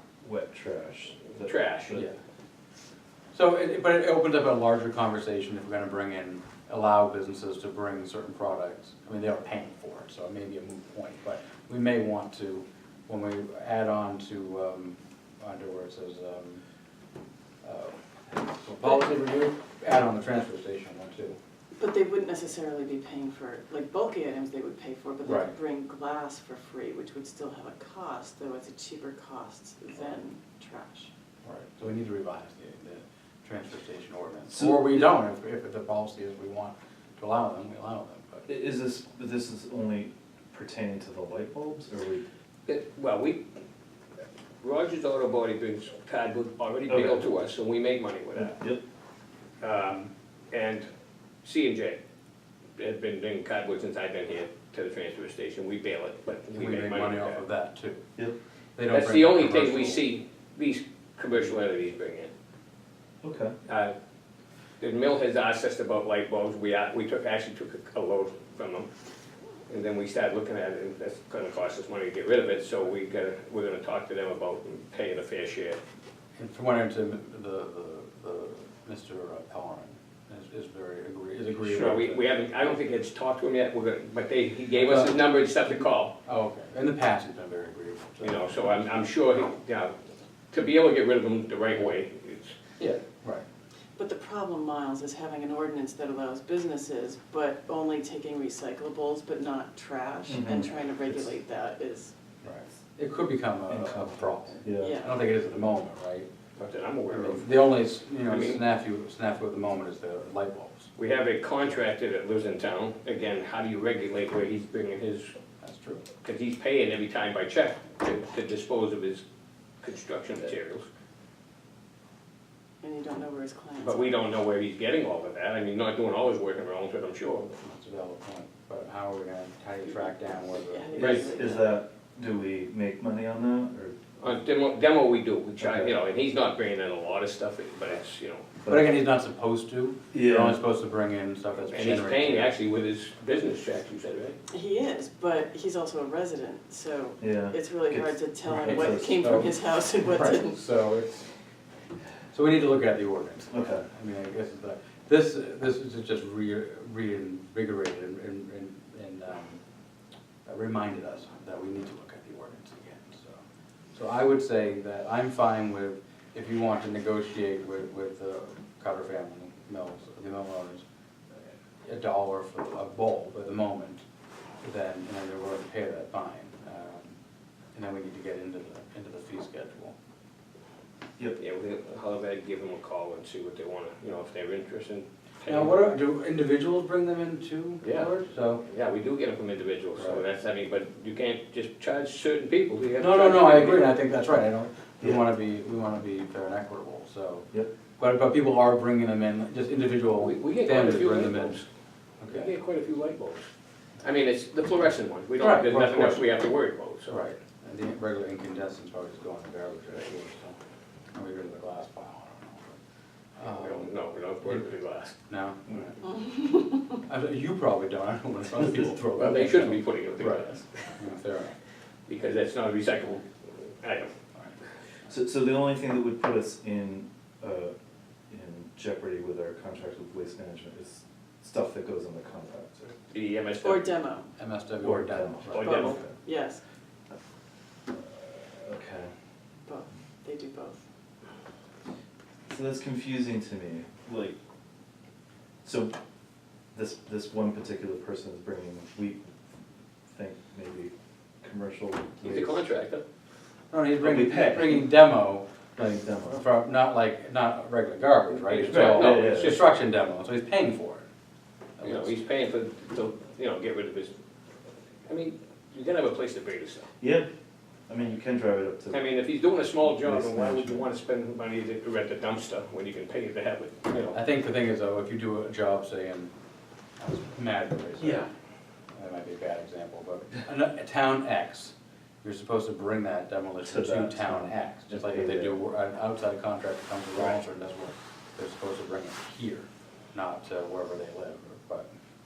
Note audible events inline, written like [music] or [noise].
wet trash. that- trash, that- yeah. So, it- but it opens up a larger conversation if we're gonna bring in, allow businesses to bring certain products. I mean, they are paying for it, so it may be a moot point, but we may want to, when we add on to, um, under where it says, um, uh, policy review, add on the transfer station one too. But they wouldn't necessarily be paying for, like bulky items they would pay for, but they Right. could bring glass for free, which would still have a cost, though it's a cheaper cost than trash. Right. So we need to revise the, the transfer station ordinance, So- or we don't, if, if the policy is we want to allow them, we allow them, but. I- Is this, this is only pertaining to the light bulbs, or we? It- Well, we, Rogers Auto Body brings cardboard already Okay. bailed to us, and we make money with that. Yep. Um, and C and J have been doing cardboard since I've been here to the transfer station, we bail it, but We make money off of that too. Yep. They don't That's bring the in only thing we commercial- see these commercial entities bring in. Okay. Uh, The mill has asked us about light bulbs, we, a- we took, actually took a- a load from them. And then we started looking at it, and that's gonna cost us money to get rid of it, so we gotta, we're gonna talk to them about paying a fair share. And from what I understand, the, the, the, Mr. Pellerin is, is very agree, is agreeable. Sure, we, to- we haven't, I don't think it's talked to him yet, we're gonna, but they, he gave us his number and stuff to call, Oh, okay, in the past, he's been very agreeable. to- you know, so I'm, I'm sure, he- yeah, to be able to get rid of them the right way, it's, Yeah, right. But the problem, Miles, is having an ordinance that allows businesses, but only taking recyclables, but not trash, and Mhm. trying to regulate that is, Right. It could become a, a problem. Yeah. Yeah. I don't think it is at the moment, right? not that I'm I aware of. mean, The only, you know, I mean- snafu, snafu at the moment is the light bulbs, We have a contractor that lives in town, again, how do you regulate where he's bringing his, that's true. because he's paying every time by check to, to dispose of his construction materials. and you don't know where his clients But are. we don't know where he's getting all of that, I mean, not doing all his work in Rollinsford, I'm sure. That's a valid point, but how are we gonna, how do you track down whether? Yeah. Is, is that, do we make money on that, or? On demo, demo we do, we try, you know, and he's not bringing in a lot of stuff, but it's, you know, But again, he's not supposed to. You're only supposed to bring in stuff that's And he's generated. paying actually with his business check, you said, right? He is, but he's also a resident, so Yeah. it's really It's- hard to tell right. him what It's a- came oh. from his house and what Right, [laughs] didn't. So it's, so we need to look at the ordinance. Okay. I mean, I guess it's the, this, this is just re- reinvigorated and, and, and- and, um, uh, reminded us that we need to look at the ordinance again, so. So I would say that I'm fine with, if you want to negotiate with, with the Carter family mills, the mill owners, a dollar for a bulb at the moment, then, and then they're willing to pay that fine. Um, And then we need to get into the, into the fee schedule. Yeah, we'll, I'll have Ed give them a call and see what they wanna, you know, if they're interested. in Now, paying. what are, do individuals bring them in too, Yeah. George? So, Yeah, we do get them from individuals, so Right. that's, I mean, but you can't just charge certain people. You have to no, no, charge no, I everybody. agree, and I think that's right, I don't, we Yeah. wanna be, we wanna be fair and equitable, so. Yep. But, but people are bringing them in, just individual We, we get quite a families few bring light them in. bulbs. We Okay, get quite a few light bulbs. I mean, it's the fluorescent ones, we Right, don't, there's well, of nothing else course. we have to worry about, so. right, and the regular incandescents probably just go in the garbage, right, so, and we go to the glass pile, I We don't, don't know. no, we don't worry with the glass. No? [laughs] I don't- You probably don't, I don't know what other people throw. Well, they shouldn't be putting it through Right. glass, Yeah, fair enough. because that's not a recyclable item. So, so the only thing that would put us in, uh, in jeopardy with our contract with waste management is stuff that goes in the compactor. The E MSW. Or demo, MSW Or or demo, demo. right. Or demo. Okay. yes, Okay, both, they do both. so that's confusing to me, like, so this, this one particular person is bringing, we think maybe commercial He's a waste- contractor. No, he's But we bringing, pay. bringing demo Like demo. from, not like, not regular garbage, right? It's Right, all no, yeah, yeah. construction demo, so he's paying for it. You know, he's paying for, to, you know, get rid of his, I mean, you gotta have a place to bury this stuff. Yeah, I mean, you can drive it up to. I mean, if he's doing a small job, then why would you wanna spend money to rent a dumpster when you can pay to have it, you know? I think the thing is though, if you do a job saying, I was mad at this. Yeah. That might be a bad example, but, a, a town X, you're supposed to bring that demolition To to that town town. X. Just like if they do, wor- an outside contractor comes to Rollinsford and does work, they're supposed to bring it here, not to wherever they live, but.